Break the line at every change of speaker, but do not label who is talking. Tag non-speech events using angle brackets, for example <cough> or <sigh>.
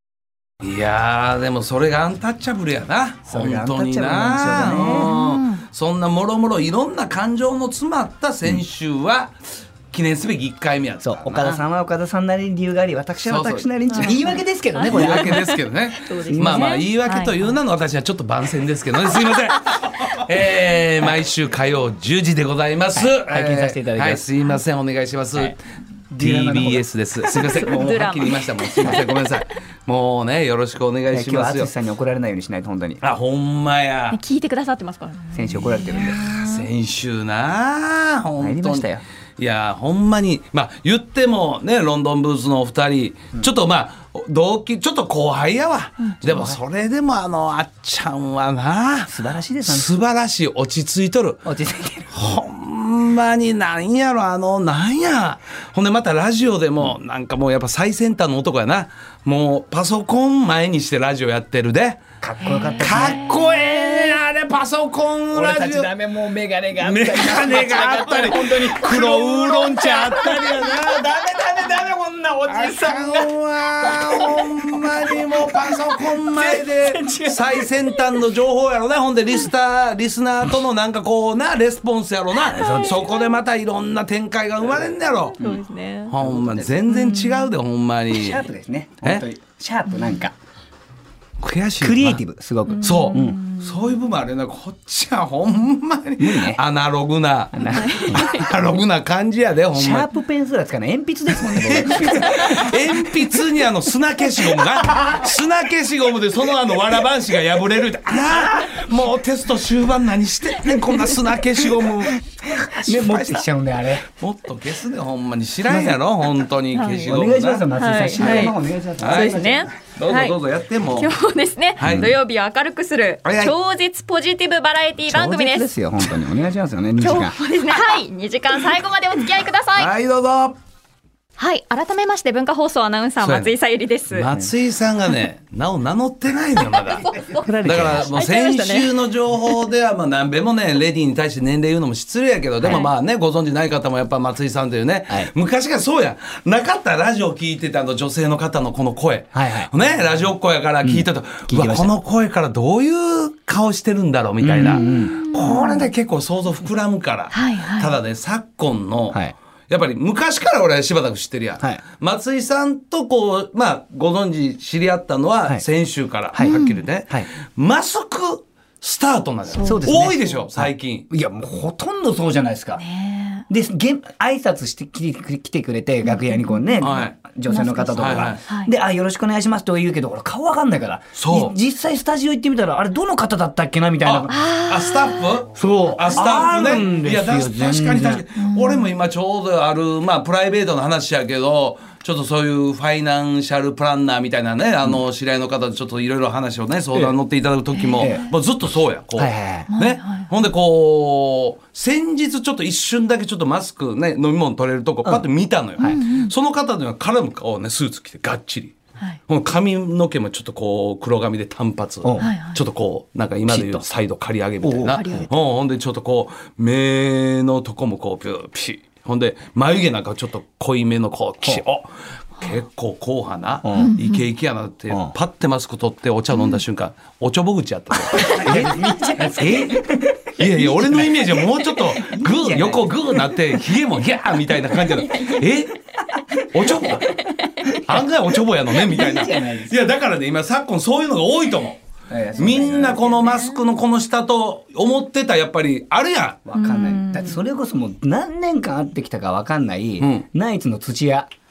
島いやーでもそれがアンタッチャブルやな
れがア
本
ンタ
当
ッ
に
チャブルな
なん
ですよね
うんそんなもろもろいろんな感情の詰まった先週は、記念すべき1回目やった
そ
な
う岡田さんは岡田さんなりに理由があり私は私なりに
そうそう
言い訳ですけどねこれ
言い訳ですけどね
そうですね
まあまあ言い訳という名の私はちょっと番宣ですけどねすいませんえー毎週火曜10時でございます、
拝見させていただきま
えーは
す
いすいませんお願いします、
ディラマの方
TBS ですすいませんもうはっき
ドラマ
り言いましたもんすいませんごめんなさいもうねよろしくお願い
今
し
日は
ますよ
淳さんに怒られないようにしないと本当に
あほんまや
聞いてくださってますからね。
先週怒られてるんで
先週なあ本当
参
に
りましたよ
いやほんまにまあ言ってもねロンドンブーツのお二人、ちょっとまあ同期ちょっと後輩やわ、でもそれでもあのあっちゃんはな
素晴らしいです
素晴らしい落ち着いとる
落ち着いてる
ほんまになんやろあのなんやほんでまたラジオでもなんかもうやっぱ最先端の男やなもうパソコン前にしてラジオやってるで
かっこよかった
かっこええなあれパソコンラジオ
メもうメガネが
メガネがあったり、本当に黒ウーロン茶あったりやな。
メダメこんなお
あかんわほんまにもうパソコン前で最先端の情報やろなほんでリスターリスナーとのなんかこうなレスポンスやろなそこでまたいろんな展開が生まれんねやろ
そうですね。
ほんま全然違うでほんまに
シャープですね
え
本当にシャープなんか
悔しいな
クリエイティブすごく
そう、そういう部分あるよなこっちはほんまにアナログなアナログな感じやでほんまに
シャープペンすら使わない鉛筆ですもんね僕
鉛筆にあの砂消しゴムが砂消しゴムでそのあのわらばんしが破れるってああもうテスト終盤何してんねんこんな砂消しゴム
ね持ってきちゃうんだよあれ
もっと消すでほんまに知らんやろ本当に消しゴ
お
ム
願いしますよ
な
松井さ
は
ん
い
しないままお願いします
はい
そうですね。
どうぞ
はい
どうぞやってもう
今日ですね、
はい
土曜日を明るくする
はいはい
超絶ポジティブバラエティ番組で
超
す
絶ですよ本当にお願いしますよね2時
今
間
日もですねはい2時間最後までお付き合いくださいは
<laughs> は
い、
いどうぞ
改めまして文化放送アナウンサー
そうやね
松井さゆりです
松井さんがねなお名乗ってないのよまだ
怒られ
だ
ちゃい
か
ました
らもう先週の情報ではまあ何べもねレディーに対して年齢言うのも失礼やけどでもまあねご存知ない方もやっぱ松井さんというね
はい
昔からそうやなかったラジオ聞いてたあの女性の方のこの声
はいは
ねラジオっ子やから聞いたと
聞いて
うわ
ました
この声からどういう顔してるんだろうみたいなこれで結構想像膨らむから
はいはい
ただね昨今の
はい
やっぱり昔から俺は柴田君知ってるやん、
はい
松井さんとこうまあご存知知り合ったの
は
はい先週から、は
はい
っきりね、
はい
マスクスタートなんじゃない
そうですね
多いでしょ最近
いや、もうほとんどそうじゃないですか。で、現挨拶してきて来てくれて、楽屋にこうね、
はい
女性の方とか
はいは
が
い
は、い
で、あ、よろしくお願いしますと言うけど、俺顔わかんないから、
そう
い実際スタジオ行ってみたら、あれどの方だったっけなみたい
あ
な。
あスタッフ
そう
あスタッ
あ
フ
るん
ね
で
い
すよ
やだ確かに
全然
確かに俺も今ちょうどあるまあプライベートの話やけどちょっとそういうファイナンシャルプランナーみたいなねあの知り合いの方とちょっといろいろ話をね相談に乗っていただく時も
ええ
もうずっとそうやこう
はいはいはい
ね、ほんでこう、先日ちょっと一瞬だけちょっとマスクね、飲み物取れるとこパッと見たのよ。その方には絡む顔をね、スーツ着てがっちり。
はい
ほんで髪の毛もちょっとこう黒髪で短髪、
おうはい
はい
ちょっとこうなんか今で言うサイド刈り上げみたいな
おう刈り上げ
ほんほんでちょっとこう目のとこもこうピューピシッほんで眉毛なんかちょっと濃いめのこうキシッお結構硬派なイケイケやなって
ん
パッてマスク取ってお茶飲んだ瞬間おちょぼ口やったの
え
いやいや、俺のイメージはもうちょ
<laughs>
っと、グー、横グーなって、ヒゲもギャーみたいな感じなの。えおちょぼ案外おちょぼやのね、みたいな。
いい
い
じゃないです
や、だからね、今、昨今そういうのが多いと思う。みんなこのマスクのこの下と思ってた、やっぱり、あるやん。
わかんない。だってそれこそもう何年間会ってきたかわかんない
ん、
ナイツの土屋。